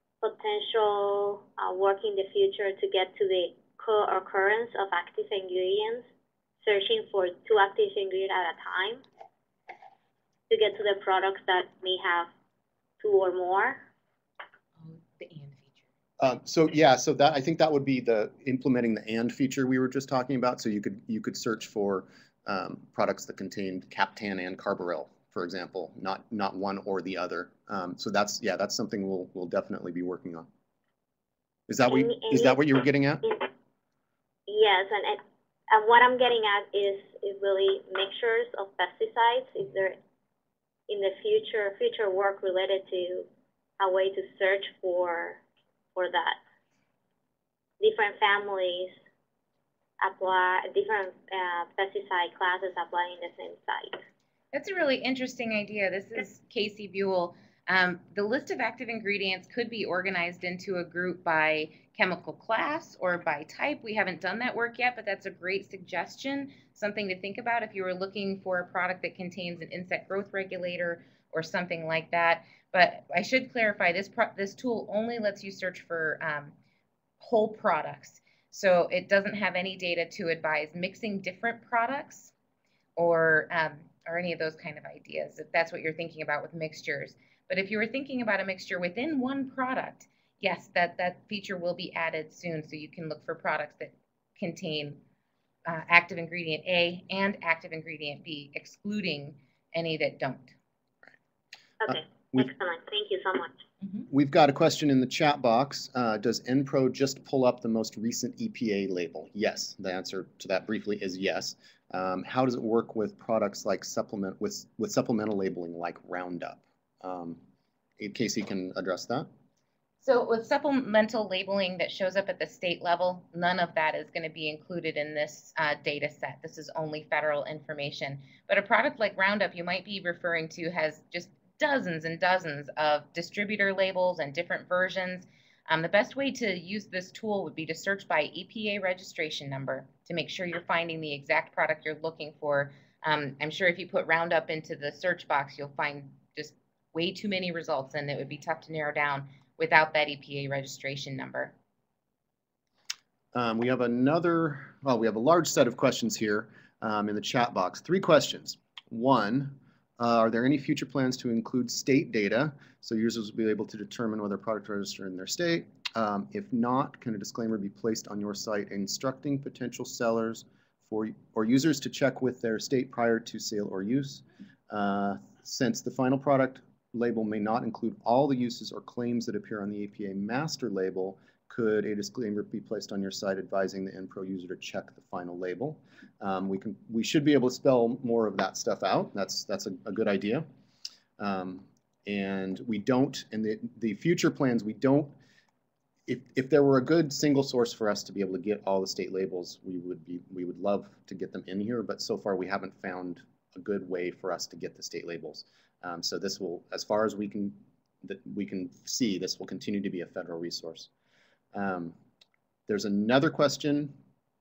potential uh, work in the future to get to the co-occurrence of active ingredients, searching for two active ingredients at a time to get to the products that may have two or more. Oh, the and feature. Um, so yeah, so that I think that would be the implementing the and feature we were just talking about. So you could you could search for um, products that contained Captan and Carbaryl, for example, not not one or the other. Um, so that's yeah, that's something we'll we'll definitely be working on. Is that what Any- is that what you were getting at? Yes, and, and, and what I'm getting at is, is really mixtures of pesticides. Is there, in the future, future work related to a way to search for, for that? Different families apply, different, uh, pesticide classes apply in the same site. That's a really interesting idea. This is Kaci Buhl. Um, the list of active ingredients could be organized into a group by chemical class or by type. We haven't done that work yet, but that's a great suggestion, something to think about if you were looking for a product that contains an insect growth regulator or something like that. But I should clarify this this tool only lets you search for um, whole products. So it doesn't have any data to advise mixing different products or um, or any of those kind of ideas, if that's what you're thinking about with mixtures. But if you were thinking about a mixture within one product, yes, that, that feature will be added soon. So you can look for products that contain uh, active ingredient A and active ingredient B, excluding any that don't. Okay, we've- excellent. Thank you so much. We've got a question in the chat box. Uh, does NPRO just pull up the most recent EPA label? Yes. The answer to that briefly is yes. Um, how does it work with products like supplement with with supplemental labeling like Roundup? Um, Kaci can address that. So with supplemental labeling that shows up at the state level, none of that is going to be included in this uh, data set. This is only federal information. But a product like Roundup you might be referring to has just dozens and dozens of distributor labels and different versions. Um, the best way to use this tool would be to search by EPA registration number to make sure you're finding the exact product you're looking for. Um, I'm sure if you put Roundup into the search box, you'll find just way too many results and it would be tough to narrow down without that EPA registration number. Um, we have another, well, we have a large set of questions here um, in the chat box. Three questions. One, uh, are there any future plans to include state data so users will be able to determine whether a product registered in their state? Um, if not, can a disclaimer be placed on your site instructing potential sellers for or users to check with their state prior to sale or use? Uh, since the final product label may not include all the uses or claims that appear on the EPA master label, could a disclaimer be placed on your site advising the NPRO user to check the final label? Um, we can, we should be able to spell more of that stuff out. That's that's a, a good idea. Um, and we don't, in the the future plans, we don't. If if there were a good single source for us to be able to get all the state labels, we would be we would love to get them in here. But so far, we haven't found a good way for us to get the state labels. Um, so this will, as far as we can that we can see, this will continue to be a federal resource. Um, there's another question